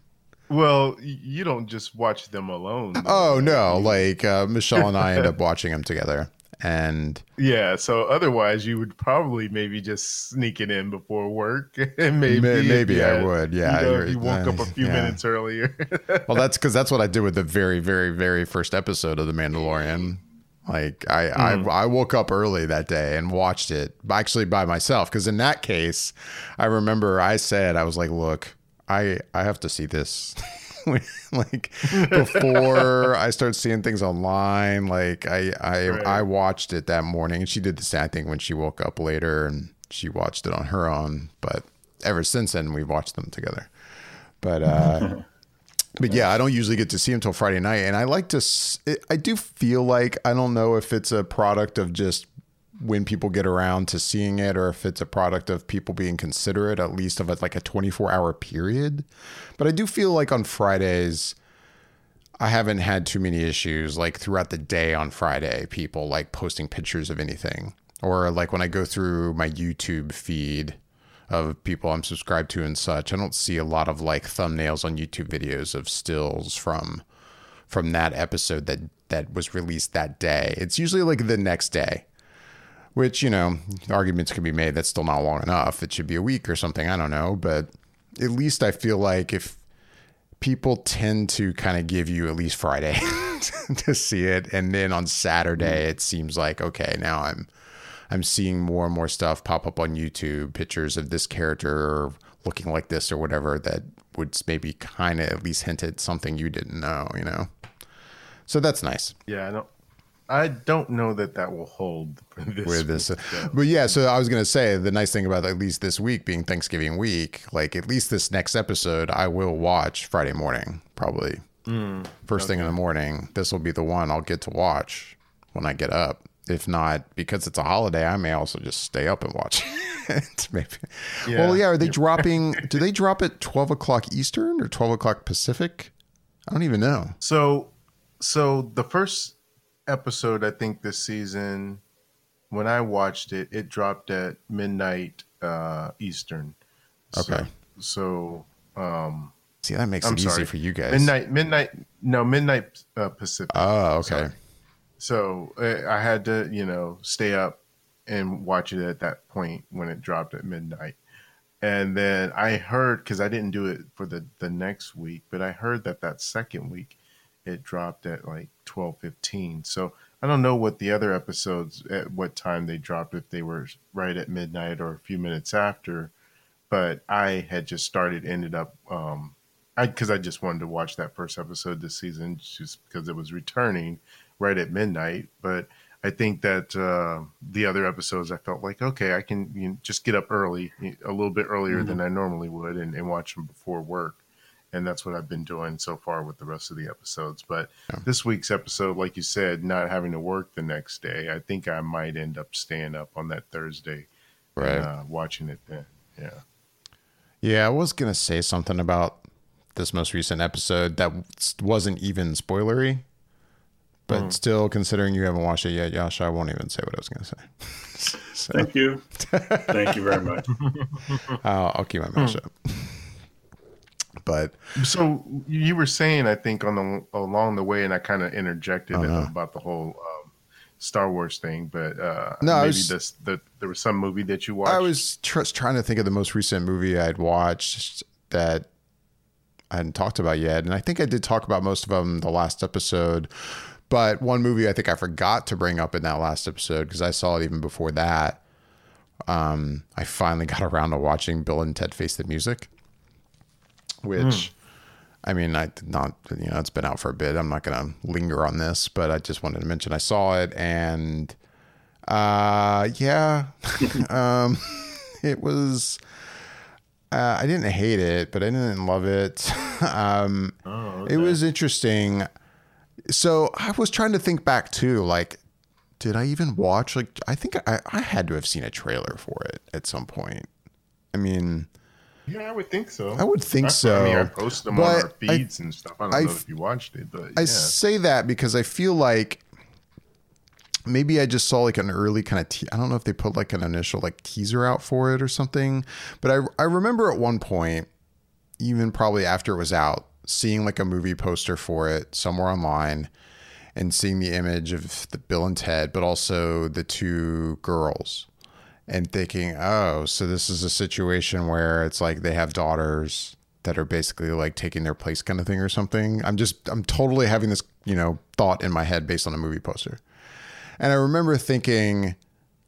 Well, you don't just watch them alone. though. Oh no, like uh, Michelle and I end up watching them together, and Yeah, so otherwise you would probably maybe just sneak it in before work, and maybe May- maybe you I would, yeah, you know, if you woke up a few yeah. minutes earlier. well, that's because that's what I did with the very, very, very first episode of The Mandalorian. Like I, I, I woke up early that day and watched it, actually by myself. Because in that case, I remember I said I was like, "Look, I, I have to see this." like before I start seeing things online, like I, I, Right. I watched it that morning, and she did the same thing when she woke up later, and she watched it on her own. But ever since then, we've watched them together. But uh, but yeah, I don't usually get to see them till Friday night, and I like to. s- I do feel like I don't know if it's a product of just when people get around to seeing it, or if it's a product of people being considerate, at least of a, like a twenty four hour period. But I do feel like on Fridays, I haven't had too many issues like throughout the day on Friday, people like posting pictures of anything. Or like when I go through my YouTube feed of people I'm subscribed to and such, I don't see a lot of like thumbnails on YouTube videos of stills from from that episode that that was released that day. It's usually like the next day. Which, you know, arguments can be made that's still not long enough. It should be a week or something, I don't know, but at least I feel like if people tend to kind of give you at least Friday to see it, and then on Saturday mm. it seems like okay, now I'm I'm seeing more and more stuff pop up on YouTube, pictures of this character looking like this or whatever that would maybe kind of at least hint at something you didn't know, you know. So that's nice. yeah, I don't. I don't know that that will hold for this. with this. week, though. Uh, but yeah, so I was gonna say the nice thing about at least this week being Thanksgiving week, like at least this next episode, I will watch Friday morning, probably hmm, first thing in the morning. This will be the one I'll get to watch when I get up. If not, because it's a holiday, I may also just stay up and watch it. Maybe. Well, yeah. Are they dropping? Do they drop at twelve o'clock Eastern or twelve o'clock Pacific? I don't even know. So, so the first episode, I think this season, when I watched it, it dropped at midnight uh, Eastern. Okay. So, um, See, that makes I'm it easy for you guys. midnight, midnight, no, midnight uh, Pacific. Oh, okay. Sorry. So uh, I had to, you know, stay up and watch it at that point when it dropped at midnight. And then I heard because I didn't do it for the the next week, but I heard that that second week it dropped at like twelve fifteen. So I don't know what the other episodes at what time they dropped if they were right at midnight or a few minutes after. But I had just started, ended up, um, I because I just wanted to watch that first episode this season just because it was returning right at midnight. But I think that uh, the other episodes, I felt like, okay, I can you know, just get up early, a little bit earlier than I normally would, and, and watch them before work. And that's what I've been doing so far with the rest of the episodes. But this week's episode, like you said, not having to work the next day, I think I might end up staying up on that Thursday Right. and uh, watching it then. Yeah. Yeah, I was gonna say something about this most recent episode that wasn't even spoilery, but still, considering you haven't watched it yet, Yash, I won't even say what I was gonna say. so Thank you. Thank you very much. I'll, I'll keep my mouth shut. But So you were saying, I think, on the along the way, and I kind of interjected Uh-huh. about the whole um, Star Wars thing, but uh, No, maybe was- this the, there was some movie that you watched. I was tr- trying to think of the most recent movie I'd watched that I hadn't talked about yet, and I think I did talk about most of them the last episode. But one movie I think I forgot to bring up in that last episode because I saw it even before that. Um, I finally got around to watching Bill and Ted Face the Music, which. I mean, I did not, you know, it's been out for a bit. I'm not going to linger on this, but I just wanted to mention I saw it and, uh, yeah, um, it was, uh, I didn't hate it, but I didn't love it. um, oh, okay. It was interesting. So I was trying to think back too, like, did I even watch? Like, I think I, I had to have seen a trailer for it at some point. I mean, yeah, I would think so. I would think so. I mean, I post them on our feeds I, and stuff. I don't I, know if you watched it, but yeah. I say that because I feel like maybe I just saw like an early kind of te- I don't know if they put like an initial like teaser out for it or something, but I I remember at one point, even probably after it was out, seeing like a movie poster for it somewhere online and seeing the image of the Bill and Ted, but also the two girls and thinking, oh, so this is a situation where it's like they have daughters that are basically like taking their place kind of thing or something. I'm just, I'm totally having this, you know, thought in my head based on a movie poster. And I remember thinking,